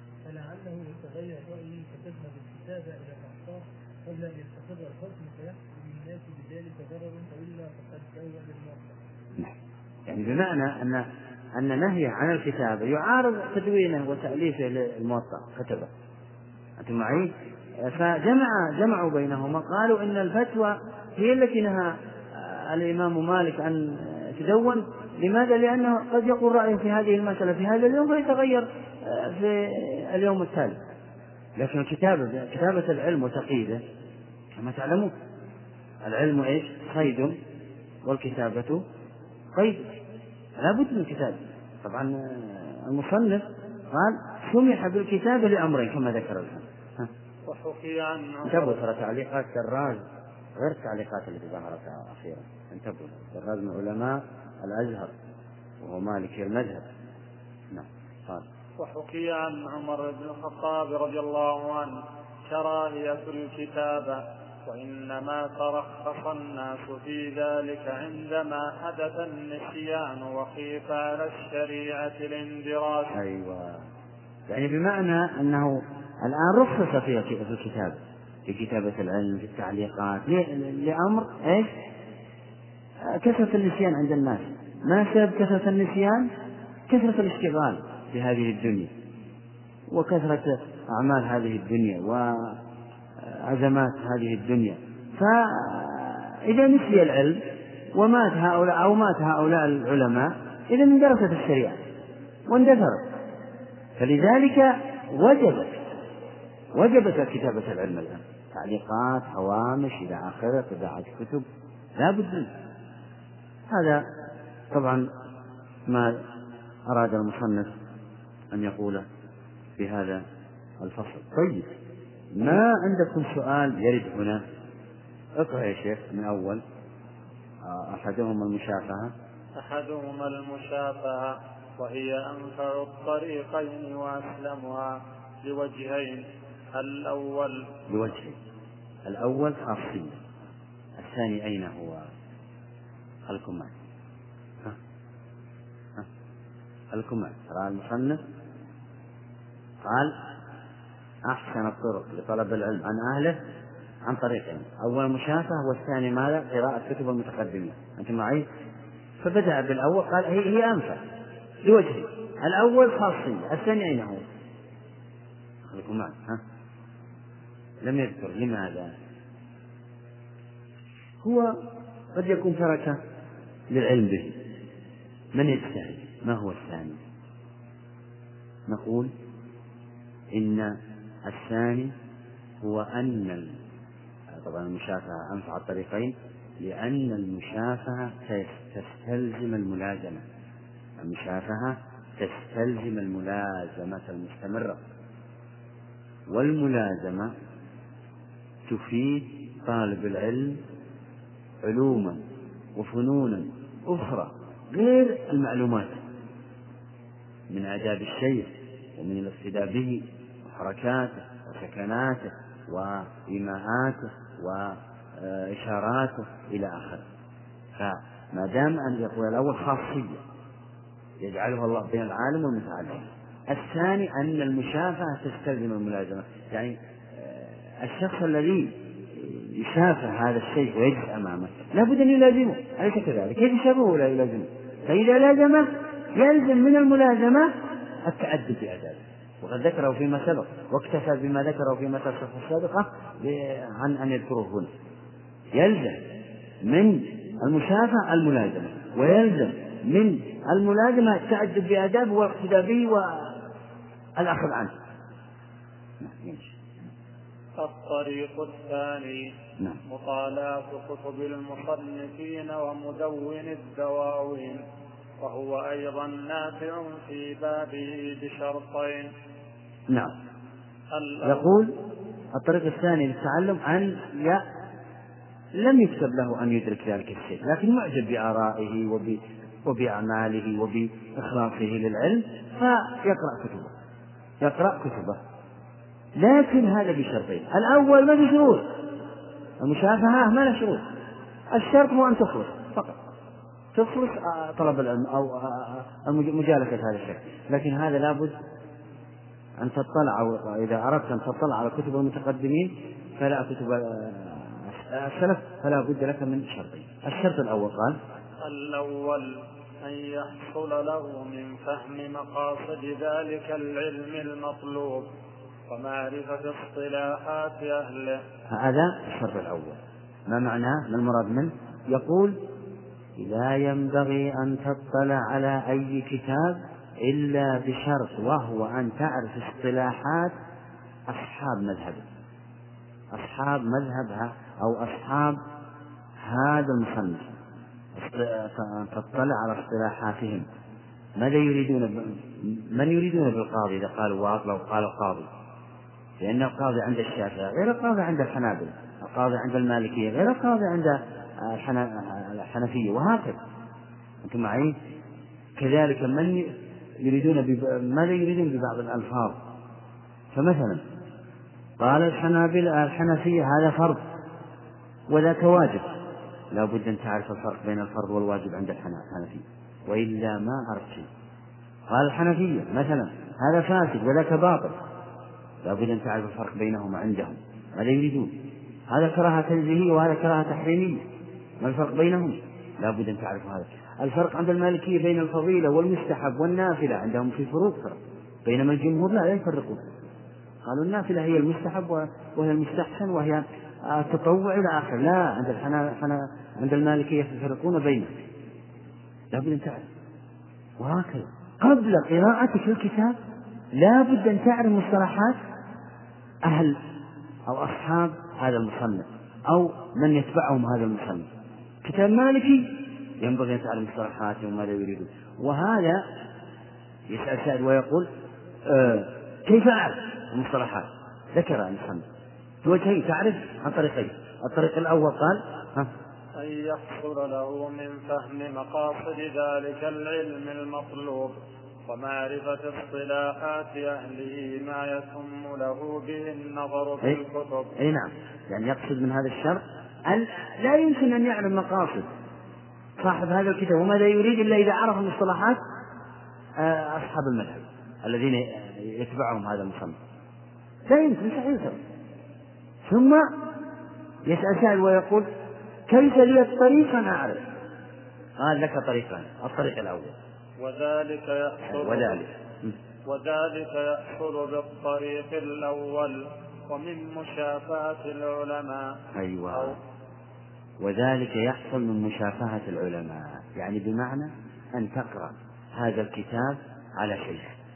قبل أن يستقر الحكم فيحصل للناس بذلك ضرر وإلا فقد زوج الموقع. بمعنى أن أن نهيه عن الكتابة يعارض تدوينه وتأليفه للموطأ كتبه أنتم معي؟ فجمع جمعوا بينهما قالوا إن الفتوى هي التي نهى الإمام مالك أن تدون لماذا؟ لأنه قد يقول رأيه في هذه المسألة في هذا اليوم فيتغير في اليوم التالي لكن الكتابة كتابة العلم وتقييده كما تعلمون العلم إيش؟ صيد والكتابة قيد لا بد من كتابة طبعا المصنف قال سمح بالكتابة لأمرين كما ذكر الآن. وحكي عن انتبهوا ترى تعليقات دراج غير التعليقات التي ظهرت أخيرا. انتبهوا دراج من علماء الأزهر وهو مالكي المذهب. نعم قال. وحكي عن عمر بن الخطاب رضي الله عنه كراهية الكتابة وإنما ترخص الناس في ذلك عندما حدث النسيان وخيف على الشريعة الاندراج أيوة يعني بمعنى أنه الآن رخص في الكتاب في كتابة العلم في التعليقات لأمر إيش؟ كثرة النسيان عند الناس ما سبب كثرة النسيان؟ كثرة الاشتغال بهذه الدنيا وكثرة أعمال هذه الدنيا وأزمات هذه الدنيا. فإذا نسي العلم ومات هؤلاء أو مات هؤلاء العلماء إذا اندرست الشريعة واندثرت. فلذلك وجبت وجبت كتابة العلم الآن. تعليقات هوامش إلى آخره طباعة كتب لا بد. هذا طبعا ما أراد المصنف أن يقول في هذا الفصل. طيب. ما عندكم سؤال يرد هنا؟ اقرأ يا شيخ من أول. أحدهما المشافهة. أحدهما المشافهة وهي أنفع الطريقين وأسلمها لوجهين. الأول. لوجهين. الأول خاصية الثاني أين هو؟ الكمال ها؟ ها؟ الكمال ترى المصنف؟ قال أحسن الطرق لطلب العلم عن أهله عن طريقين أول مشافهة والثاني ماذا؟ قراءة كتب المتقدمين أنتم معي؟ فبدأ بالأول قال هي هي أنفع لوجهين الأول خاصية الثاني أين هو؟ الكمال ها؟ لم يذكر لماذا؟ هو قد يكون ترك للعلم به من يجتهد ما هو الثاني نقول إن الثاني هو أن طبعا المشافهة أنفع الطريقين لأن المشافهة تستلزم الملازمة. المشافهة تستلزم الملازمة المستمرة. والملازمة تفيد طالب العلم علوما وفنونا أخرى غير المعلومات. من آداب الشيخ ومن الاقتداء به وحركاته وسكناته وإيماءاته وإشاراته إلى آخره فما دام أن يقول الأول خاصية يجعلها الله بين العالم والمتعلم الثاني أن المشافهة تستلزم الملازمة يعني الشخص الذي يشافه هذا الشيء ويجلس أمامه لابد أن يلازمه أليس كذلك؟ كيف يشافهه ولا يلازمه؟ فإذا لازمه يلزم من الملازمة التأدب بآدابه وقد ذكره فيما سبق واكتفى بما ذكره في مسألة السابقة عن أن يذكره هنا. يلزم من المشافهة الملازمة ويلزم من الملازمة التأدب بآدابه والاقتداء به والأخذ عنه. نعم الطريق الثاني نعم. مطالعة كتب المصنفين ومدون الدواوين. وهو أيضا نافع في بابه بشرطين. نعم. يقول الطريق الثاني للتعلم أن ي... لم يكتب له أن يدرك ذلك الشيء لكن معجب بآرائه وب... وبأعماله وبإخلاصه للعلم فيقرأ كتبه. يقرأ كتبه. لكن هذا بشرطين. الأول ما في شروط. المشافهة ما له شروط. الشرط هو أن تخلص. تخلص آه، طلب العلم أو آه، آه، مجالسة هذا الشيء. لكن هذا لابد أن تطلع أو إذا أردت أن تطلع على كتب المتقدمين فلا كتب السلف فلا بد لك من شرطين الشرط الأول قال الأول أن يحصل له من فهم مقاصد ذلك العلم المطلوب ومعرفة اصطلاحات أهله. هذا الشرط الأول. ما معناه؟ ما المراد منه؟ يقول لا ينبغي أن تطلع على أي كتاب إلا بشرط وهو أن تعرف اصطلاحات أصحاب مذهبه أصحاب مذهب أو أصحاب هذا المصنف. تطلع على اصطلاحاتهم. ماذا يريدون من يريدون بالقاضي إذا قالوا أو قال القاضي لأن القاضي عند الشافعي غير القاضي عند الحنابلة. القاضي عند المالكية غير القاضي عند الحنفية وهكذا. أنتم معي كذلك من يريدون ماذا يريدون ببعض الألفاظ. فمثلا قال الحنابلة الحنفية هذا فرض وذاك واجب. لا بد أن تعرف الفرق بين الفرض والواجب عند الحنفية. وإلا ما عرفت قال الحنفية مثلا هذا فاسد وذاك باطل. لا بد أن تعرف الفرق بينهما عندهم. ماذا يريدون. هذا كراهة تنزيهية وهذا كراهة تحريمية. ما الفرق بينهم؟ لا بد أن تعرف هذا. الفرق عند المالكية بين الفضيلة والمستحب والنافلة عندهم في فروق فرق. بينما الجمهور لا يفرقون. قالوا النافلة هي المستحب وهي المستحسن وهي التطوع إلى آخره لا عند الحنا عند المالكية يفرقون بينهم. لا بد أن تعرف. وهكذا. قبل قراءتك الكتاب؟ لا بد أن تعرف مصطلحات أهل أو أصحاب هذا المصنف أو من يتبعهم هذا المصنف. كتاب مالكي ينبغي أن تعلم مصطلحاته وماذا يريدون وهذا يسأل سائل ويقول آه كيف أعرف المصطلحات ذكر المصنف بوجهين تعرف عن طريقين. الطريق الأول قال ها؟ أن يحصل له من فهم مقاصد ذلك العلم المطلوب ومعرفة اصطلاحات أهله ما يتم له به النظر في الكتب. أي نعم. يعني يقصد من هذا الشرط أن لا يمكن أن يعلم مقاصد صاحب هذا الكتاب وماذا يريد إلا إذا عرف المصطلحات آه، أصحاب المذهب الذين يتبعهم هذا المصنف. لا يمكن مستحيل ثم يسأل سائل ويقول كيف لي الطريق؟ أن أعرف. قال لك طريقان الطريق الأول. وذلك يحصل وذلك. وذلك يحصل بالطريق الأول ومن مشافهة العلماء. أيوة. وذلك يحصل من مشافهة العلماء. يعني بمعنى أن تقرأ هذا الكتاب على شيخ.